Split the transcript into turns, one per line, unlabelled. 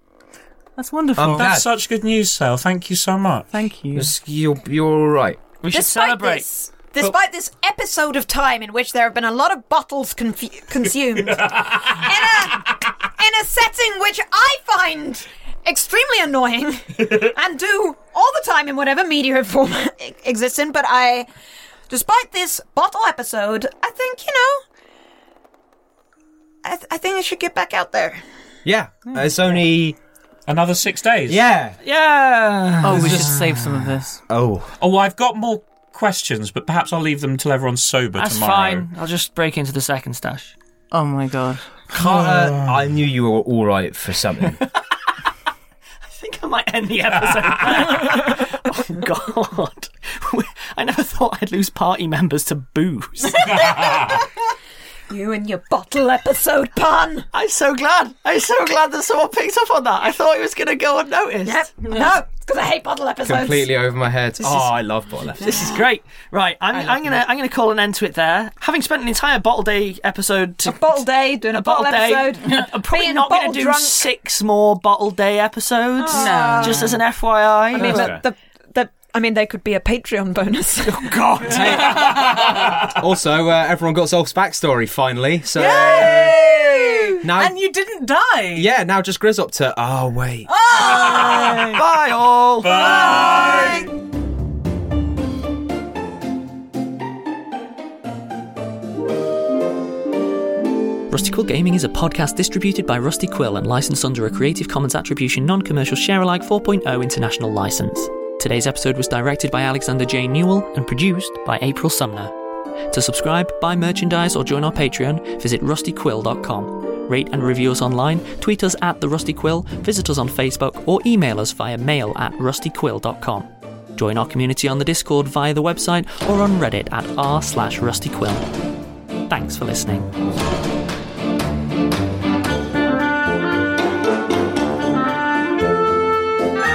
That's wonderful.
that's such good news, Sal. Thank you so much.
Thank you.
You're you're all right.
We should
Despite
celebrate.
This, despite this episode of time in which there have been a lot of bottles confu- consumed in a in a setting which I find extremely annoying and do all the time in whatever media form e- exists in, but I despite this bottle episode, I think, you know, I, th- I think I should get back out there.
Yeah, it's only
another six days.
Yeah.
Yeah.
Oh, we should save some of this.
Oh.
Oh, I've got more questions, but perhaps I'll leave them till everyone's sober
That's
tomorrow.
fine. I'll just break into the second stash.
Oh my god.
Carter, Uh, I knew you were all right for something.
I might end the episode. oh God! I never thought I'd lose party members to booze.
You and your bottle episode pun.
I'm so glad. I'm so glad that someone picked up on that. I thought it was going to go unnoticed. Yep.
No, because I hate bottle episodes.
Completely over my head.
This
oh,
is-
I love bottle episodes.
This is great. Right, I'm,
I love
I'm gonna
that.
I'm gonna call an end to it there. Having spent an entire bottle day episode, to, a
bottle day doing a, bottle
day,
episode,
I'm probably
being
not
bottle
gonna do
drunk.
six more bottle day episodes.
No.
just as an FYI.
I mean, the, the, the, I mean, they could be a Patreon bonus. oh
God!
also, uh, everyone got Zolf's backstory finally. So uh, now,
and you didn't die.
yeah, now just Grizz up to. Oh wait.
Bye.
Bye all.
Bye.
Rusty Quill Gaming is a podcast distributed by Rusty Quill and licensed under a Creative Commons Attribution Non Commercial Sharealike 4.0 international license. Today's episode was directed by Alexander J. Newell and produced by April Sumner. To subscribe, buy merchandise, or join our Patreon, visit rustyquill.com. Rate and review us online, tweet us at The Rusty Quill, visit us on Facebook, or email us via mail at rustyquill.com. Join our community on the Discord via the website or on Reddit at r slash rustyquill. Thanks for listening.